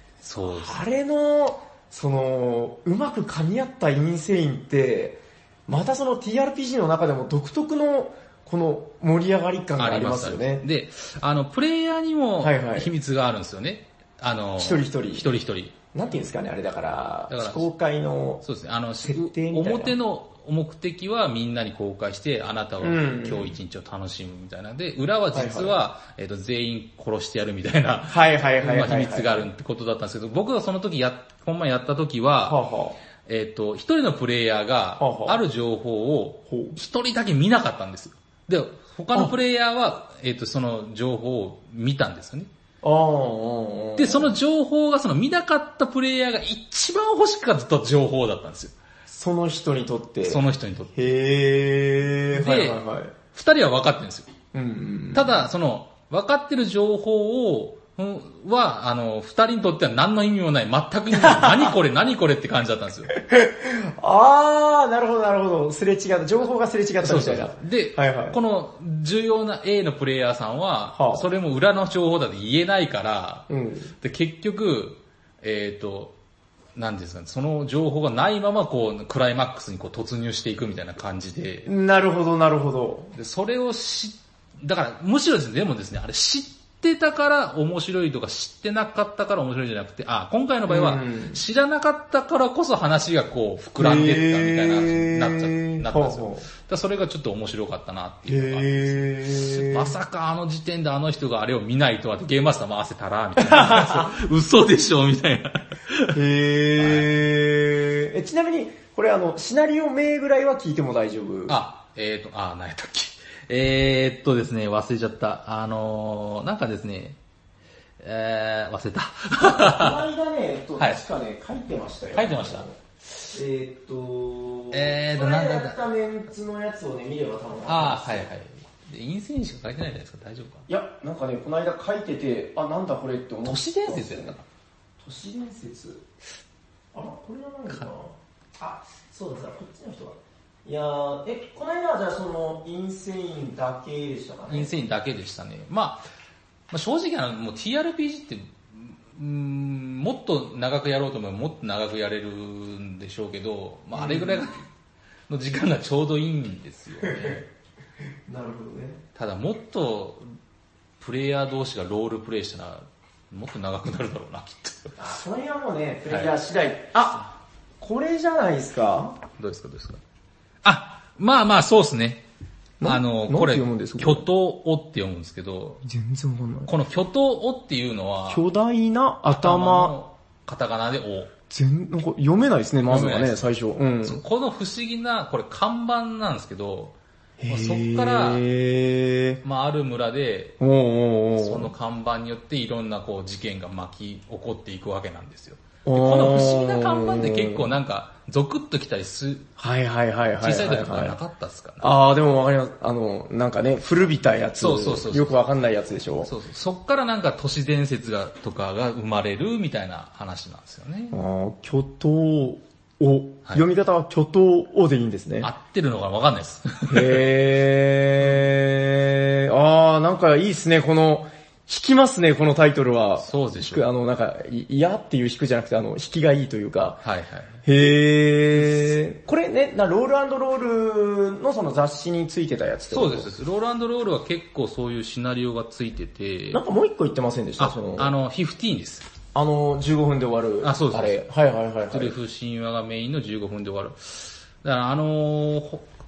そうです。あれの、その、うまく噛み合ったインセインって、またその TRPG の中でも独特の、この盛り上がり感がありますよあねり。で、あの、プレイヤーにもはいはい秘密があるんですよね。あの、一人一人一人一人。なんていうんですかね、あれだから、だから非公開の、そうですね。あの、設定みたいな表の目的はみんなに公開して、あなたはうん今日一日を楽しむみたいな。で、裏は実は、えっと、全員殺してやるみたいな、はいはいはいはい、まはあい。秘密があるってことだったんですけど、僕がその時や、ほんまやった時はあは、はえっと、一人のプレイヤーがはあは、あある情報をほう、一人だけ見なかったんですよ。で、他のプレイヤーは、えっと、その情報を見たんですよね。あ。ああ。で、その、の情報がその見なかったプレイヤーが一番欲しかった情報だったんですよ。その人にとって。その人にとって。へー。ではいはいはい。二人は分かってるんですよ。うんうん。ただ、その、分かってる情報を、うんは、あの、二人にとっては何の意味もない、全く意味も ない、何これ何これって感じだったんですよ。あー、なるほどなるほど。すれ違った。情報がすれ違ったみたいな。そうそうそう。で、はいはいこの重要な A のプレイヤーさんは、はあそれも裏の情報だって言えないから、うん。で結局、えっ、と、なんですかね、その情報がないまま、こう、クライマックスにこう突入していくみたいな感じで、なるほど、なるほど。でそれを知、だから、むしろですね、でもですね、あれ知ってたから面白いとか知ってなかったから面白いじゃなくて、あ、今回の場合はうん知らなかったからこそ話がこう膨らんでったみたいな話になっちゃ、へーなったんですよ。ほうだほうからそれがちょっと面白かったなっていうのがあって。へまさかあの時点であの人があれを見ないとはってゲームマスター回せたら、みたい な。嘘でしょ、みたいな。へー。え、ちなみに、これあの、シナリオ名ぐらいは聞いても大丈夫。あ、えっ、と、あ、何やったっけ。えー、っとですね、忘れちゃった。あのー、なんかですね、えー、忘れた。この間ね、えっと、はい確かね、書いてましたよ。 書いてましたえーっと、えーっとこの間なんだやったメンツのやつをね、見れば多分あかー、はいはい。で、陰性にしか書いてないじゃないですか、大丈夫か。る。いや、なんかね、この間書いてて、あ、なんだこれって思った。都市伝説やったか。都市伝説あら、これは何かなあ、そうだ、そうだこっちの人が。いやー、え、この間はじゃあその、インセインだけでしたかね。陰性だけでしたね。まあ、まあ、正直あの、もう TRPG って、うんもっと長くやろうと思えばもっと長くやれるんでしょうけど、まああれぐらいが の時間がちょうどいいんですよね。なるほどね。ただもっとプレイヤー同士がロールプレイしたらもっと長くなるだろうな、きっあ、その辺はもうね、プレイヤー次第。あ、これじゃないですか。と。どうですかどうですかあ、まあまあそうですね。なあの、なんこれ、て読むんですかこれ巨頭をって読むんですけど、全然わかんない。この巨頭をっていうのは、巨大な頭、のカタカナでお。全、なんか読めないですね、まず読はめないでね、す最初。うん。そうこの不思議な、これ看板なんですけど、まあそへっーから、まあある村で、おうおうおうその看板によっていろんなこう事件が巻き起こっていくわけなんですよ。であーこの不思議な看板って結構なんか、ゾクッときたりす、はいはいはいはいはいはい。小さい時からなかったっすかね。あー、でもわかります。あの、なんかね、古びたやつ。そうそうそうそうよくわかんないやつでしょ。そうそう。そっからなんか都市伝説が、とかが生まれるみたいな話なんですよね。ああ、巨頭を、はい読み方は巨頭をでいいんですね。合ってるのかわかんないです。 へー。ああ、なんかいいっすね、この、引きますね、このタイトルは。そうでし引くょう。あの、なんか、い嫌っていう引くじゃなくて、あの、引きがいいというか。はいはい。へー。これね、な、ロールロールのその雑誌についてたやつってこそとうですそう。です。ロールロールは結構そういうシナリオがついてて、なんかもう一個言ってませんでしたそあの、、あの、15です。あの、15分で終わる。あそうですあれ。はいはいはい、はトゥルい。フ神話がメインの15分で終わる。だからあのーほ